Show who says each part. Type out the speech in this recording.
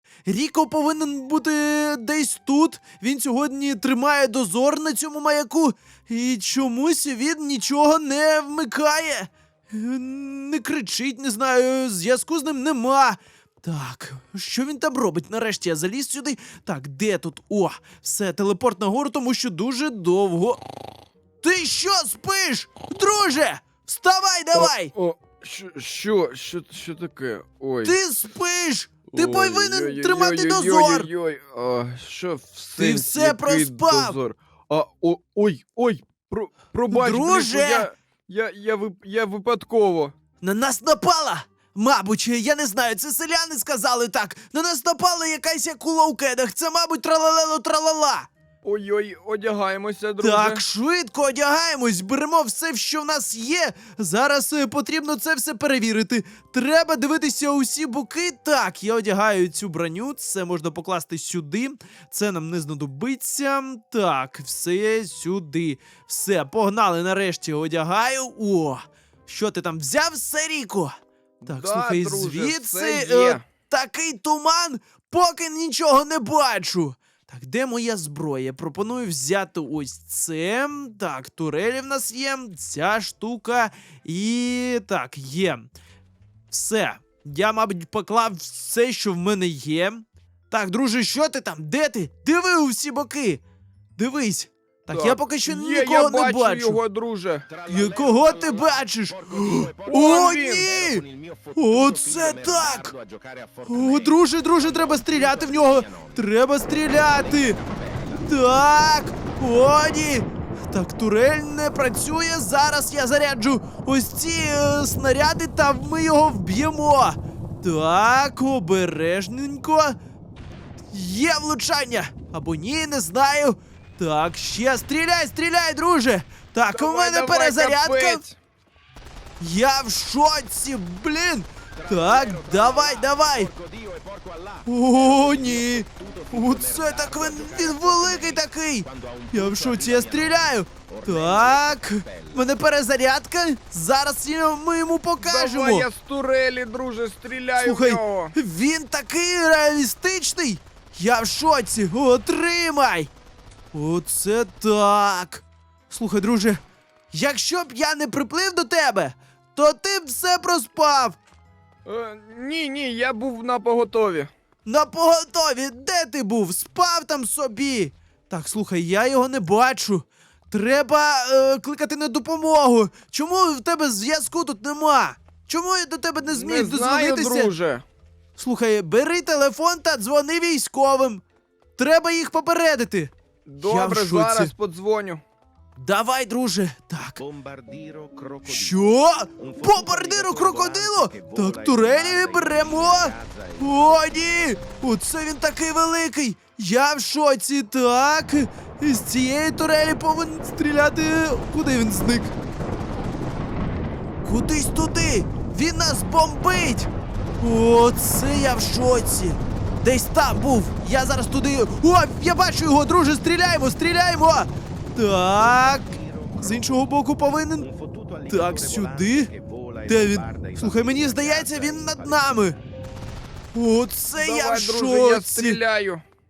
Speaker 1: Ріко повинен бути десь тут. Він сьогодні тримає дозор на цьому маяку, і чомусь він нічого не вмикає. Не кричить, не знаю, зв'язку з ним нема. Так, що він там робить? Нарешті я заліз сюди. Так, де тут? О, все, телепорт нагору, тому що дуже довго. Ти що спиш? Друже! Вставай давай!
Speaker 2: О, о що, що, що, що таке? Ой.
Speaker 1: Ти спиш! Ти
Speaker 2: Ой,
Speaker 1: повинен
Speaker 2: ой, ой,
Speaker 1: тримати
Speaker 2: ой,
Speaker 1: дозор!
Speaker 2: Ой, ой, ой. А, що в
Speaker 1: Ти все
Speaker 2: який
Speaker 1: проспав!
Speaker 2: Дозор? А, о, ой, ой, про, пробач,
Speaker 1: Друже!
Speaker 2: Бліку, я, я, я, вип- я випадково.
Speaker 1: На нас напала! Мабуть, я не знаю, це селяни сказали так. На нас напала якась акула у кедах. Це, мабуть, тралалело тралала.
Speaker 2: Ой-ой, одягаємося, друже.
Speaker 1: Так, швидко одягаємось, беремо все, що в нас є. Зараз е, потрібно це все перевірити. Треба дивитися усі боки. Так, я одягаю цю броню, це можна покласти сюди. Це нам не знадобиться. Так, все сюди. Все, погнали нарешті. Одягаю. О! Що ти там взяв, Саріко? Так,
Speaker 2: Да,
Speaker 1: слухай,
Speaker 2: друже,
Speaker 1: звідси е, такий туман, поки нічого не бачу. Так, де моя зброя? Пропоную взяти ось це. Так, турелі в нас є, ця штука. І так, є. Все. Я, мабуть, поклав все, що в мене є. Так, друже, що ти там? Де ти? Диви у всі боки. Дивись. Так, я поки що
Speaker 2: є,
Speaker 1: нікого
Speaker 2: я
Speaker 1: не
Speaker 2: бачу
Speaker 1: бачу.
Speaker 2: його, друже.
Speaker 1: І кого ти бачиш? О, ні! Оце так! О, друже, друже, треба стріляти в нього! Треба стріляти! Так! О, ні! Так, турель не працює. Зараз я заряджу ось ці е, снаряди, та ми його вб'ємо. Так, обережненько. Є влучання! Або ні, не знаю. Так, ще стріляй, стріляй, друже! Так, у мене
Speaker 2: давай,
Speaker 1: перезарядка.
Speaker 2: капець.
Speaker 1: Я в шоці, блін! Так, давай, давай! О, ні! Оце так він, він великий такий! Я в шоці, я стріляю! Так, в мене перезарядка. Зараз ми йому покажемо.
Speaker 2: Давай я з турелі, друже, стріляю
Speaker 1: Слухай,
Speaker 2: в нього.
Speaker 1: він такий реалістичний! Я в шоці! Отримай! Оце так! Слухай, друже, якщо б я не приплив до тебе, то ти б все проспав!
Speaker 2: Е, ні, ні, я був на поготові.
Speaker 1: На поготові, де ти був? Спав там собі. Так, слухай, я його не бачу. Треба е, кликати на допомогу. Чому в тебе зв'язку тут нема? Чому я до тебе не зміг
Speaker 2: Не знаю,
Speaker 1: дозвонитися?
Speaker 2: друже.
Speaker 1: Слухай, бери телефон та дзвони військовим. Треба їх попередити.
Speaker 2: Добре,
Speaker 1: шоці.
Speaker 2: зараз подзвоню.
Speaker 1: Давай, друже. Так.
Speaker 3: Бомбардіро крокодило.
Speaker 1: Що? Бомбардиру крокодилу? Так, турелі беремо. О, ні! Оце він такий великий! Я в шоці, так. З цієї турелі повинен стріляти. Куди він зник? Кудись туди! Він нас бомбить! Оце я в шоці! Десь там був! Я зараз туди. О, я бачу його, друже! Стріляємо, стріляємо! Так. З іншого боку повинен. Так, сюди. Де він? Слухай, мені здається, він над нами. Оце я
Speaker 2: Давай,
Speaker 1: в
Speaker 2: друже, я стріляю.